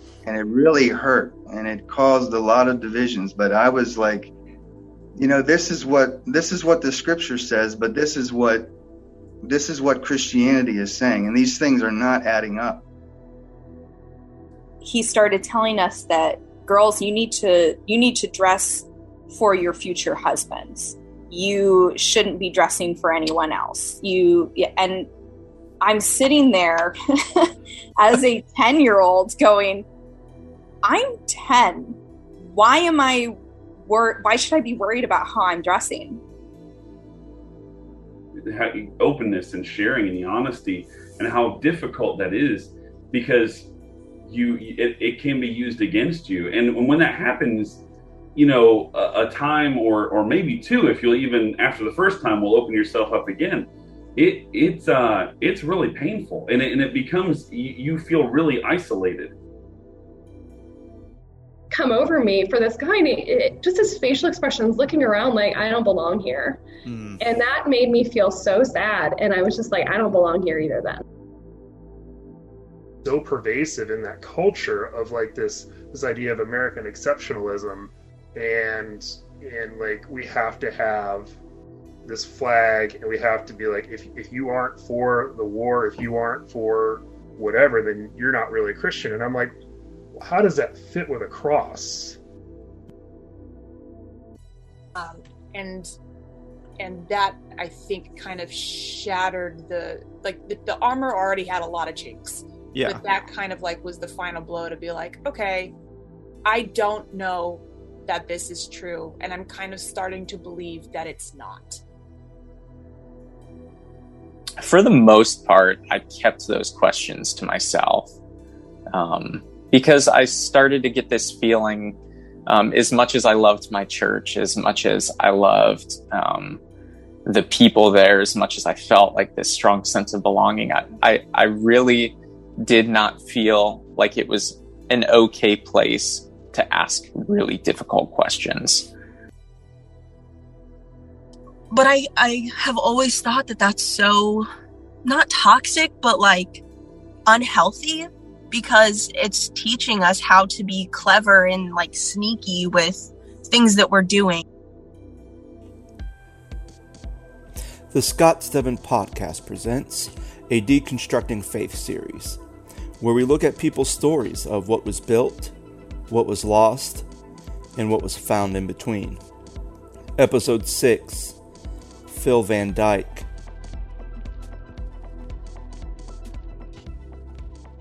And it really hurt and it caused a lot of divisions. But I was like, you know, this is what this is what the scripture says, but this is what this is what Christianity is saying, and these things are not adding up. He started telling us that girls, you need to you need to dress for your future husbands. You shouldn't be dressing for anyone else. You and I'm sitting there as a 10 year old going, I'm 10. Why am I wor- why should I be worried about how I'm dressing? Openness and sharing and the honesty and how difficult that is because you it, it can be used against you and when that happens you know a, a, time or or maybe two if you'll even after the first time will open yourself up again it it's uh it's really painful and it, and it becomes you, you feel really isolated. Come over me for this guy and it, just his facial expressions looking around like i don't belong here. Mm. and that made me feel so sad and i was just like i don't belong here either then. So pervasive in that culture of like this this idea of american exceptionalism and and like we have to have this flag and we have to be like if, if you aren't for the war if you aren't for whatever then you're not really a christian and i'm like how does that fit with a cross? Um, and and that I think kind of shattered the like the, the, armor already had a lot of chinks. Yeah. But that kind of like was the final blow to be like, okay, I don't know that this is true, and I'm kind of starting to believe that it's not. For the most part, I kept those questions to myself. Um, because I started to get this feeling, um, as much as I loved my church, as much as I loved um, the people there, as much as I felt like this strong sense of belonging, I, I, I really did not feel like it was an okay place to ask really difficult questions. But I, I have always thought that that's so not toxic, but like unhealthy because it's teaching us how to be clever and like sneaky with things that we're doing. The Scott Stedman Podcast presents a Deconstructing Faith series, where we look at people's stories of what was built, what was lost, and what was found in between. Episode 6 Phil Van Dyke